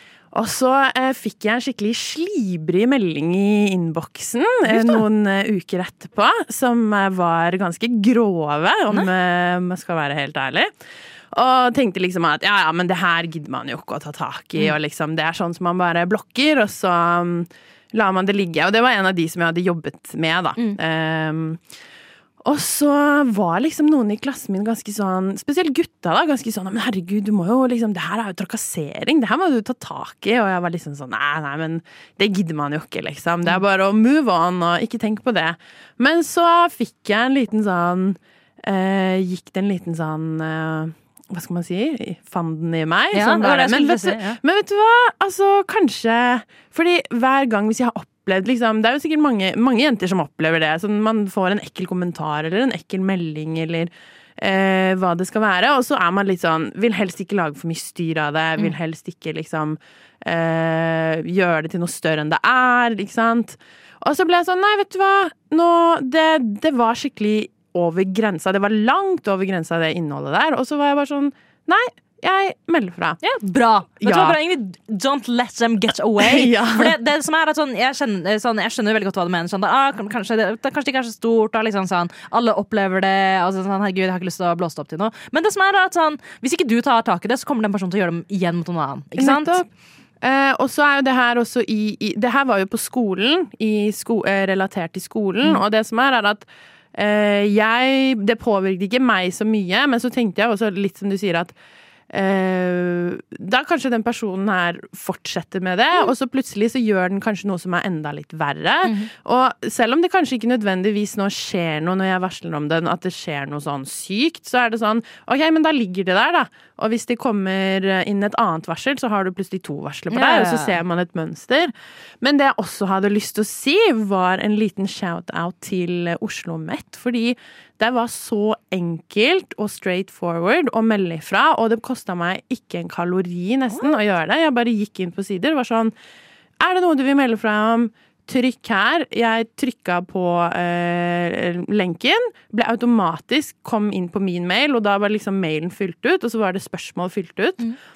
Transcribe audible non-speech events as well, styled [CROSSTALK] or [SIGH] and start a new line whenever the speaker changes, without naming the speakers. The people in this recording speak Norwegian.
Og så eh, fikk jeg en skikkelig slibrig melding i innboksen eh, noen eh, uker etterpå, som eh, var ganske grove, om eh, jeg skal være helt ærlig. Og tenkte liksom at ja, ja, men det her gidder man jo ikke å ta tak i. Og liksom, det er sånn som man bare blokker, og så um, lar man det ligge. Og det var en av de som jeg hadde jobbet med, da. Um, og så var liksom noen i klassen min ganske sånn, spesielt gutta, da, ganske sånn Men herregud, du må jo liksom Det her er jo trakassering. Det her må du ta tak i. Og jeg var liksom sånn Nei, nei, men det gidder man jo ikke, liksom. Det er bare å move on og ikke tenk på det. Men så fikk jeg en liten sånn eh, Gikk det en liten sånn eh, hva skal man si? Fanden i meg.
Ja, sånn
men, vet
si,
du,
ja.
men vet du hva? Altså, kanskje Fordi hver gang hvis jeg har opplevd liksom, Det er jo sikkert mange, mange jenter som opplever det. Sånn, man får en ekkel kommentar eller en ekkel melding eller eh, hva det skal være. Og så er man litt sånn Vil helst ikke lage for mye styr av det. Vil helst ikke liksom eh, gjøre det til noe større enn det er, ikke sant. Og så ble jeg sånn Nei, vet du hva. Nå, det, det var skikkelig over grensa. Det var langt over grensa, det innholdet der. Og så var jeg bare sånn Nei, jeg melder fra.
Ja, bra.
Ja.
hva, bra? Don't let them get away. [LAUGHS]
Ja.
For det, det som er at sånn, jeg, skjønner, sånn, jeg skjønner veldig godt hva du mener. Sånn, ah, kanskje, det, kanskje det ikke er så stort. Da, liksom, sånn, alle opplever det. Altså, sånn, herregud, jeg har ikke lyst til å blåse det opp til noe. Men det som er at sånn, hvis ikke du tar tak i det, så kommer den personen til å gjøre det igjen mot noen annen. Ikke sant?
Nettopp. Eh, og så er jo det her også i, i Det her var jo på skolen, i sko, eh, relatert til skolen.
Mm.
Og det som er, er at eh, jeg Det påvirket ikke meg så mye, men så tenkte jeg også litt som du sier, at eh, da kanskje den personen her fortsetter med det,
Mm.
og så plutselig så gjør den kanskje noe som er enda litt verre.
Mm-hmm.
Og selv om det kanskje ikke nødvendigvis nå skjer noe når jeg varsler om den, at det skjer noe sånn sykt, så er det sånn OK, men da ligger det der, da. Og hvis det kommer inn et annet varsel, så har du plutselig to varsler på deg,
yeah.
og så ser man et mønster. Men det jeg også hadde lyst til å si, var en liten shout-out til Oslo Met. Fordi det var så enkelt og straight forward å melde ifra, og det kosta meg ikke en kalori nesten å gjøre det. Jeg bare gikk inn på sider og var sånn Er det noe du vil melde fra om? Trykk her. Jeg trykka på eh, lenken, ble automatisk, kom inn på min mail, og da var liksom mailen fylt ut, og så var det spørsmål fylt ut.